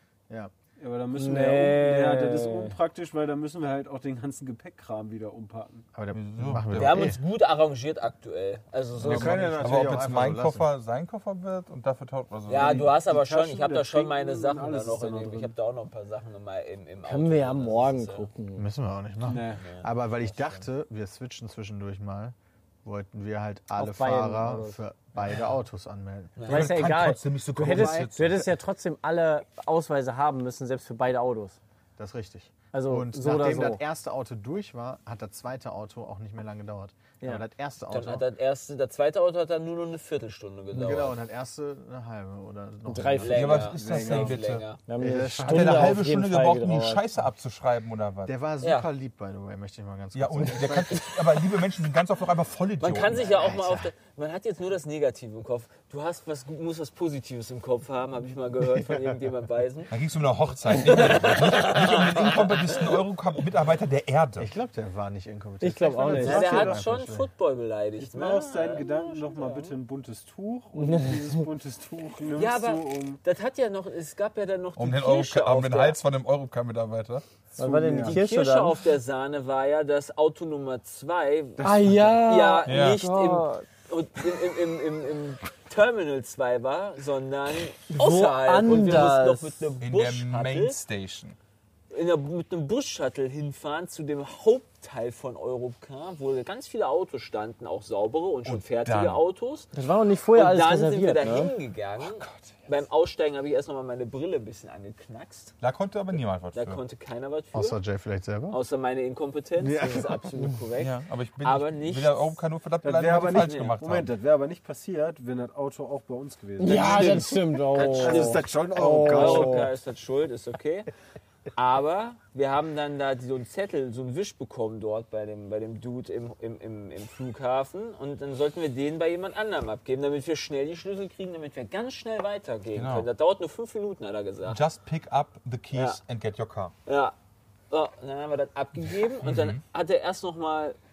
Ja. Ja, aber da müssen Nee. wir ja, um, ja, das ist unpraktisch, weil da müssen wir halt auch den ganzen Gepäckkram wieder umpacken. Aber da machen wir, Wir haben doch eh. uns gut arrangiert aktuell. Also so Wir ist- können ja natürlich Aber ob auch jetzt einfach mein so lassen. Koffer sein Koffer wird und dafür taucht man so. ja, du hast aber die schon, Taschen, ich habe da der schon meine Trinken, Sachen da alles noch ist da in noch dem. Ich drin. habe da auch noch ein paar Sachen noch mal im, im Auto. Können wir ja drin. Das morgen ist, äh, gucken. Müssen wir auch nicht machen. Nee. Aber weil ich dachte, wir switchen zwischendurch mal, wollten wir halt alle Auf beiden Fahrer Autos. für beide Autos anmelden. Aber ist ja kann egal. trotzdem nicht so du, kompliziert hättest, du sein. hättest ja trotzdem alle Ausweise haben müssen, selbst für beide Autos. Das ist richtig. Also, und so oder nachdem so. das erste Auto durch war, hat das zweite Auto auch nicht mehr lange gedauert. Ja. Aber das erste Dann Auto. hat das erste, das zweite Auto hat dann nur noch eine Viertelstunde gedauert. Genau, und das erste eine halbe oder noch Drei länger. Länger, Genau. Ja, aber was ist das länger, denn bitte? länger. Wir haben Ey, eine das hat Hat er Stunde eine auf halbe jeden Stunde Fall gebraucht, um die gedauert. Scheiße abzuschreiben oder was? Der war super Ja. lieb, by the way, möchte ich mal ganz kurz Ja, und der kann, aber liebe Menschen sind ganz oft auch einfach Vollidioten. Man kann sich ja auch mal Alter. auf der, Man hat jetzt nur das Negative im Kopf. Du hast was, du musst was Positives im Kopf haben, habe ich mal gehört von irgendjemand Weisen. Da ging es um eine Hochzeit. Nicht, nicht um den inkompetesten Eurocup-Mitarbeiter der Erde. Ich glaube, der war nicht inkompetent. Ich glaub auch nicht. Ja, der Das hat schon Football beleidigt. ne? Mach aus deinen Gedanken noch mal bitte ein buntes Tuch und dieses buntes Tuch nimmst Ja, du aber um. das hat ja noch, es gab ja dann noch die um den, Kirsche Eurocup- um auf den der- Hals von einem Eurocup-Mitarbeiter. Was war denn die Die Die Kirsche, Kirsche dann? auf der Sahne war ja, dass Auto Nummer 2 ah ja. Oh. ja, Ja. nicht Gott. im, und im, im, im, im, im Terminal 2 war, sondern außerhalb. Woanders. Und wir mussten noch mit einem In der Bush-Shuttle Mainstation. in der- mit einem Bus-Shuttle hinfahren zu dem Hauptteil von Europcar, wo ganz viele Autos standen, auch saubere und schon fertige dann- Autos. Das war noch nicht vorher und alles dann sind wir reserviert, da ne? hingegangen. Beim Aussteigen habe ich erst noch mal meine Brille ein bisschen angeknackst. Da konnte aber niemand was Da für. konnte keiner was für. Außer Jay vielleicht selber. Außer meine Inkompetenz, das ist absolut korrekt. Ja, aber ich bin Aber ich nicht- will der Eurocup nur verdammt Das beleidigt, wäre was aber sie falsch nicht, gemacht Moment, haben. das wäre aber nicht passiert, wenn das Auto auch bei uns gewesen wäre. Ja, das stimmt. Oh. das schon Europcar ist das schuld, ist okay. Aber wir haben dann da so einen Zettel, so einen Wisch bekommen dort bei dem, bei dem Dude im, im, im, im Flughafen. Und dann sollten wir den bei jemand anderem abgeben, damit wir schnell die Schlüssel kriegen, damit wir ganz schnell weitergehen Genau. können. Das dauert nur fünf Minuten, hat er gesagt. Just pick up the keys Ja. and get your car. Ja. So, dann haben wir das abgegeben und dann hat er erst noch mal